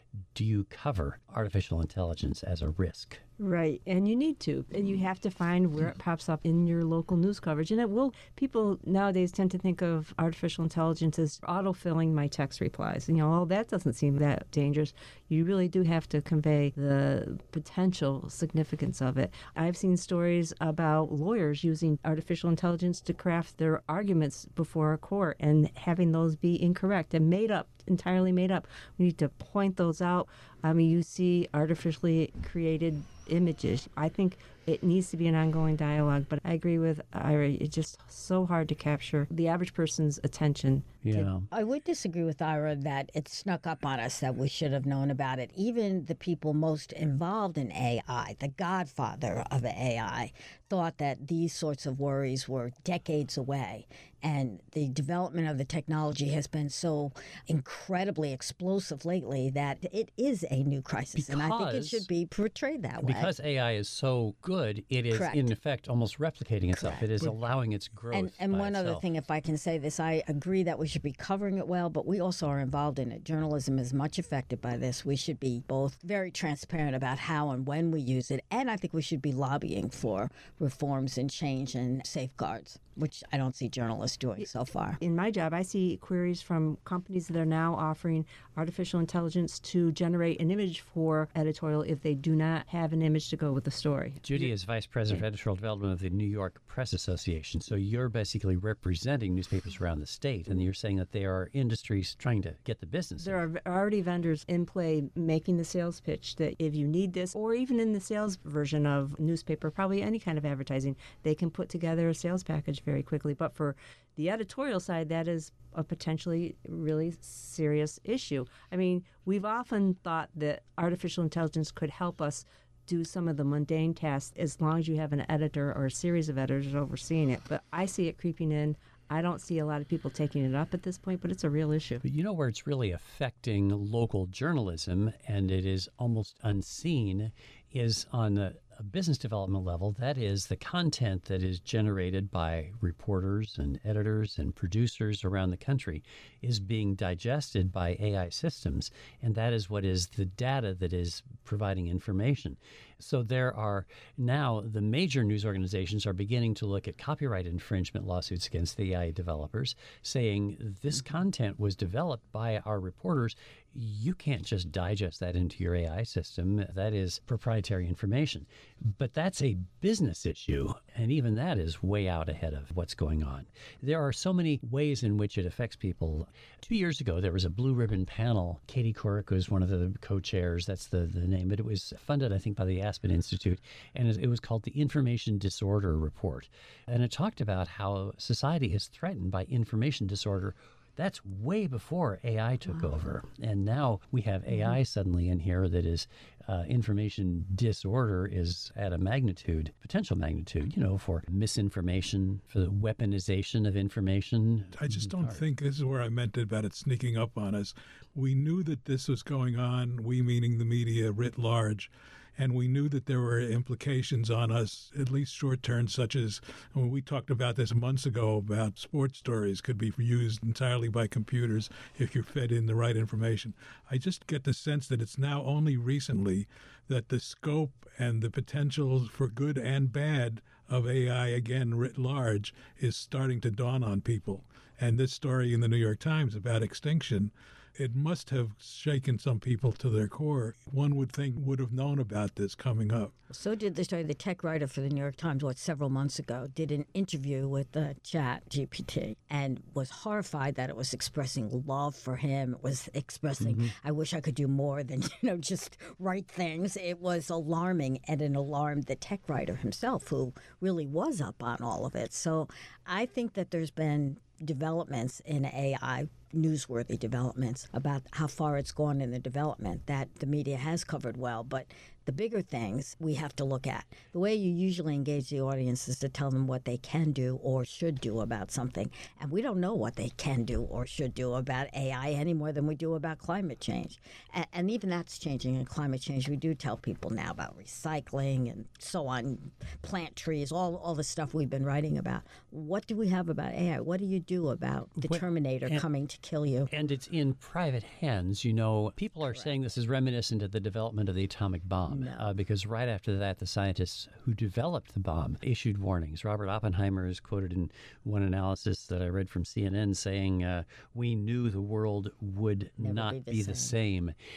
do you cover artificial intelligence as a risk? Right, and you need to, and you have to find where it pops up in your local news coverage. And it will. People nowadays tend to think of artificial intelligence as autofilling my text replies. You know, oh, that doesn't seem that dangerous. You really do have to convey the potential significance of it. I've seen stories about lawyers using artificial intelligence to craft their arguments before a court and having those be incorrect and made up, entirely made up. We need to point those out. I mean, you see artificially created images. I think it needs to be an ongoing dialogue, but I agree with Ira. It's just so hard to capture the average person's attention. Yeah. I would disagree with Ira that it snuck up on us that we should have known about it. Even the people most involved in AI, the godfather of AI, thought that these sorts of worries were decades away. And the development of the technology has been so incredibly explosive lately that it is a new crisis. and I think it should be portrayed that way. Because AI is so good, it is Correct. in effect almost replicating itself. Correct. It is allowing its growth. And, and by one other thing, if I can say this, I agree that we should be covering it well, but we also are involved in it. Journalism is much affected by this. We should be both very transparent about how and when we use it, and I think we should be lobbying for reforms and change and safeguards, which I don't see journalists doing so far. in my job, I see queries from companies that are now offering artificial intelligence to generate an image for editorial if they do not have an image to go with the story. Judy is vice president of editorial development of the New York Press Association. So you're basically representing newspapers around the state, and you're saying that there are industries trying to get the business. There are already vendors in play making the sales pitch that if you need this, or even in the sales version of newspaper, probably any kind of advertising, they can put together a sales package very quickly. But for the editorial side, that is a potentially really serious issue. I mean, we've often thought that artificial intelligence could help us do some of the mundane tasks as long as you have an editor or a series of editors overseeing it. But I see it creeping in. I don't see a lot of people taking it up at this point, but it's a real issue. But you know where it's really affecting local journalism, and it is almost unseen, is on a, a business development level. That is the content that is generated by reporters and editors and producers around the country is being digested by AI systems, and that is what is the data that is providing information. So there are now the major news organizations are beginning to look at copyright infringement lawsuits against the AI developers, saying this content was developed by our reporters. You can't just digest that into your AI system. That is proprietary information. But that's a business issue, and even that is way out ahead of what's going on. There are so many ways in which it affects people. Two years ago, there was a blue ribbon panel. Katie Couric was one of the co-chairs. That's the, the name. But it was funded, I think, by the Aspen Institute, and it was called the Information Disorder Report. And it talked about how society is threatened by information disorder that's way before AI took over. And now we have AI suddenly in here that is uh, information disorder is at a magnitude, potential magnitude, you know, for misinformation, for the weaponization of information. I just don't think this is where I meant it about it sneaking up on us. We knew that this was going on, we meaning the media writ large, and we knew that there were implications on us, at least short term, such as when we talked about this months ago about sports stories could be used entirely by computers if you're fed in the right information. I just get the sense that it's now only recently that the scope and the potential for good and bad of AI, again writ large, is starting to dawn on people. And this story in the New York Times about extinction, it must have shaken some people to their core. One would think would have known about this coming up. So did the story. The tech writer for the New York Times, what several months ago, did an interview with the Chat GPT and was horrified that it was expressing love for him. It was expressing, mm-hmm. "I wish I could do more than you know just write things." It was alarming and it alarmed the tech writer himself, who really was up on all of it. So I think that there's been developments in AI newsworthy developments about how far it's gone in the development that the media has covered well. But the bigger things we have to look at. The way you usually engage the audience is to tell them what they can do or should do about something. And we don't know what they can do or should do about AI any more than we do about climate change. And, and even that's changing in climate change. We do tell people now about recycling and so on, plant trees, all, all the stuff we've been writing about. What do we have about AI? What do you do about the What- Terminator and- coming to kill you? And it's in private hands. You know, people are saying this is reminiscent of the development of the atomic bomb. Uh, because right after that, the scientists who developed the bomb issued warnings. Robert Oppenheimer is quoted in one analysis that I read from CNN saying, uh, We knew the world would Never not be the be the same.